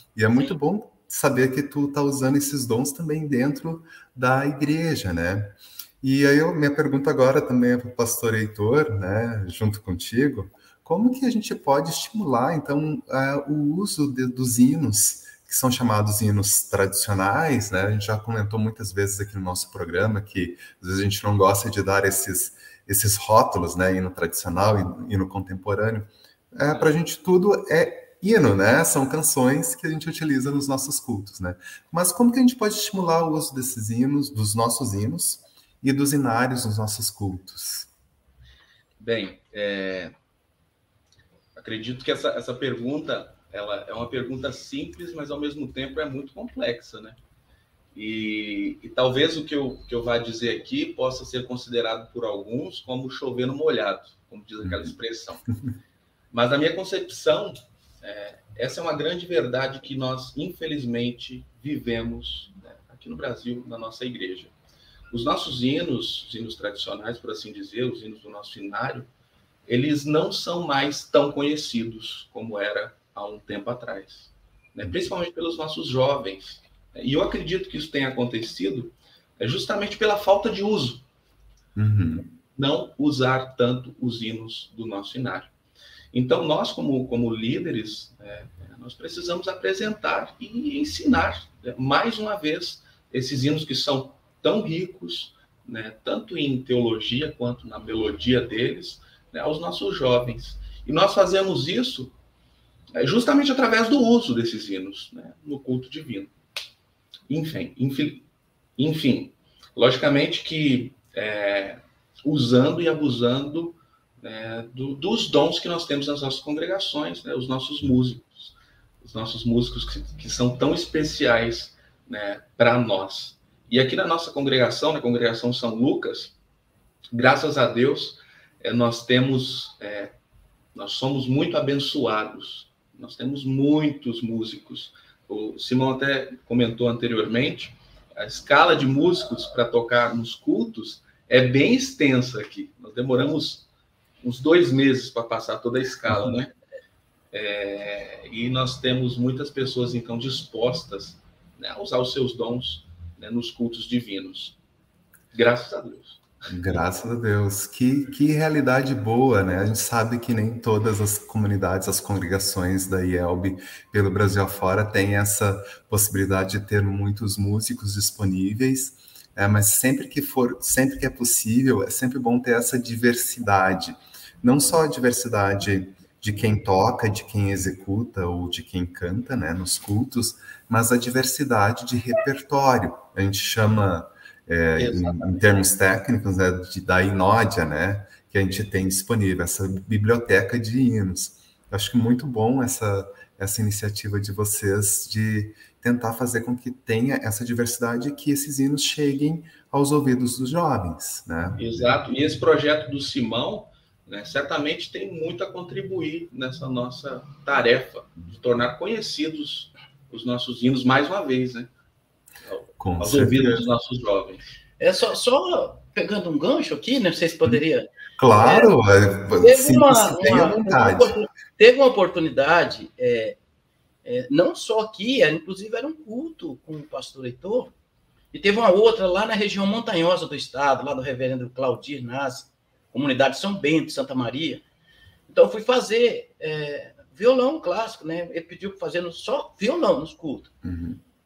E é muito bom saber que tu está usando esses dons também dentro da igreja, né? E aí eu, minha pergunta agora também é para o pastor Heitor, né, junto contigo, como que a gente pode estimular, então, uh, o uso de, dos hinos, que são chamados hinos tradicionais, né? A gente já comentou muitas vezes aqui no nosso programa que às vezes a gente não gosta de dar esses, esses rótulos, né? Hino tradicional, hino, hino contemporâneo. É, para a gente tudo é hino, né? São canções que a gente utiliza nos nossos cultos, né? Mas como que a gente pode estimular o uso desses hinos, dos nossos hinos e dos inários nos nossos cultos? Bem, é, acredito que essa, essa pergunta ela é uma pergunta simples, mas ao mesmo tempo é muito complexa, né? E, e, talvez o que eu, que eu vá dizer aqui possa ser considerado por alguns como chover no molhado, como diz aquela uhum. expressão. Mas na minha concepção, é, essa é uma grande verdade que nós, infelizmente, vivemos né, aqui no Brasil, na nossa igreja. Os nossos hinos, os hinos tradicionais, por assim dizer, os hinos do nosso inário, eles não são mais tão conhecidos como era há um tempo atrás, né? principalmente pelos nossos jovens. E eu acredito que isso tenha acontecido é justamente pela falta de uso. Uhum. Não usar tanto os hinos do nosso inário. Então, nós, como, como líderes, é, nós precisamos apresentar e ensinar, né, mais uma vez, esses hinos que são tão ricos, né, tanto em teologia quanto na melodia deles, né, aos nossos jovens. E nós fazemos isso é, justamente através do uso desses hinos né, no culto divino. Enfim, enfim, enfim logicamente que é, usando e abusando né, do, dos dons que nós temos nas nossas congregações, né, os nossos músicos, os nossos músicos que, que são tão especiais né, para nós. E aqui na nossa congregação, na congregação São Lucas, graças a Deus, é, nós temos, é, nós somos muito abençoados. Nós temos muitos músicos. O Simão até comentou anteriormente, a escala de músicos para tocar nos cultos é bem extensa aqui. Nós demoramos uns dois meses para passar toda a escala, né? É, e nós temos muitas pessoas então dispostas né, a usar os seus dons né, nos cultos divinos. Graças a Deus. Graças a Deus. Que, que realidade boa, né? A gente sabe que nem todas as comunidades, as congregações da IELB pelo Brasil afora têm essa possibilidade de ter muitos músicos disponíveis, é, mas sempre que for, sempre que é possível, é sempre bom ter essa diversidade. Não só a diversidade de quem toca, de quem executa ou de quem canta, né, nos cultos, mas a diversidade de repertório. A gente chama é, em, em, termos técnicos, né, de, da Inódia, né, que a gente tem disponível, essa biblioteca de hinos. acho que muito bom essa, essa iniciativa de vocês de tentar fazer com que tenha essa diversidade e que esses hinos cheguem aos ouvidos dos jovens. Né? Exato, e esse projeto do Simão né, certamente tem muito a contribuir nessa nossa tarefa de tornar conhecidos os nossos hinos mais uma vez, né? Com certeza. ouvidos dos nossos jovens. É só, só pegando um gancho aqui, né? Não sei se poderia. Claro, é, teve, sim, uma, uma, uma, teve uma oportunidade, é, é, não só aqui, era, inclusive era um culto com o pastor Heitor, e teve uma outra lá na região montanhosa do estado, lá do reverendo Claudir Nas, comunidade São Bento, Santa Maria. Então, eu fui fazer é, violão clássico, né? Ele pediu para fazer só violão nos cultos. Uhum.